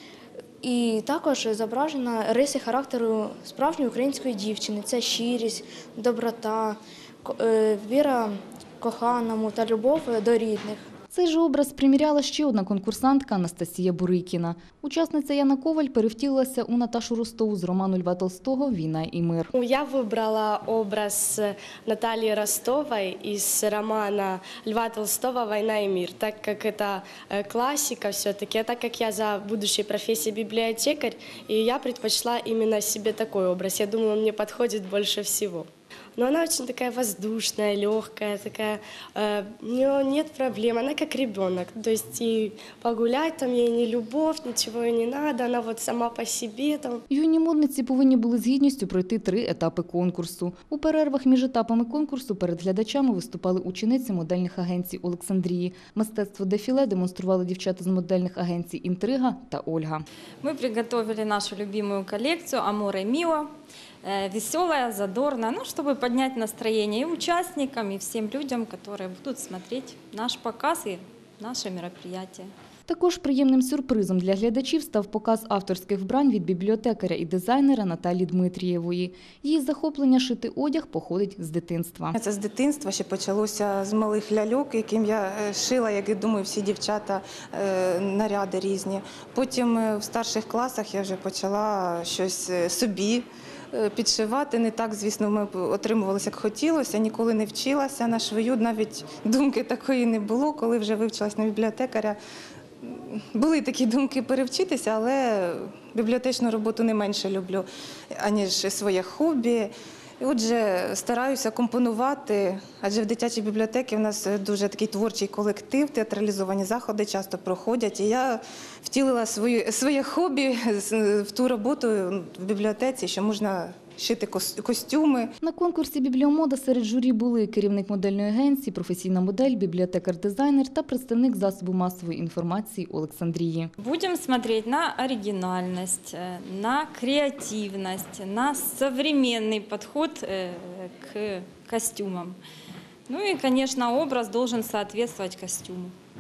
І також зображена риси характеру справжньої української дівчини. Це щирість, доброта, е, віра коханому та любов до рідних. Цей же образ приміряла ще одна конкурсантка Анастасія Бурикіна. Учасниця Яна Коваль перевтілилася у Наташу Ростову з роману Льва Толстого Війна і мир. Ну, я вибрала образ Наталії Ростової із романа Льва Толстого Війна і мир, так як це е, класика, все таки так як я за будущей професії бібліотекар, і я предпочла іменно себе такий образ. Я думаю, мені підходить більше всього. Но она очень такая воздушная, легкая, такая, э, у нее нет проблем, она как ребенок. То есть и погулять там ей не любовь, ничего ей не надо, она вот сама по себе там Юні модниці повинні були з гідністю пройти три етапи конкурсу. У перервах між етапами конкурсу перед глядачами виступали учениці модельних агенцій Олександрії. Мистецтво дефіле демонстрували дівчата з модельних агенцій «Інтрига» та «Ольга». Мы приготовили нашу любимую коллекцию «Аморе Мио». Э, веселая, задорная, ну, чтобы поднять настроение и участникам, и всем людям, которые будут смотреть наш показ и наше мероприятие. Також приємним сюрпризом для глядачів став показ авторських вбрань від бібліотекаря і дизайнера Наталі Дмитрієвої. Її захоплення шити одяг походить з дитинства. Це з дитинства ще почалося з малих ляльок, яким я е, шила, як і думаю, всі дівчата е, наряди різні. Потім е, в старших класах я вже почала щось собі е, Підшивати не так, звісно, ми отримувалися, як хотілося. Ніколи не вчилася на швою. Навіть думки такої не було, коли вже вивчилась на бібліотекаря. Були такі думки перевчитися, але бібліотечну роботу не менше люблю, аніж своє хобі. І Отже, стараюся компонувати, адже в дитячій бібліотеці в нас дуже такий творчий колектив, театралізовані заходи часто проходять. І я втілила свою, своє хобі в ту роботу в бібліотеці, що можна шити костюми. На конкурсі бібліомода серед журі були керівник модельної агенції, професійна модель, бібліотекар-дизайнер та представник засобу масової інформації Олександрії. Будемо дивитися на оригінальність, е, на креативність, на сучасний підход е, к костюмам. Ну і, звісно, образ должен соответствовать костюму.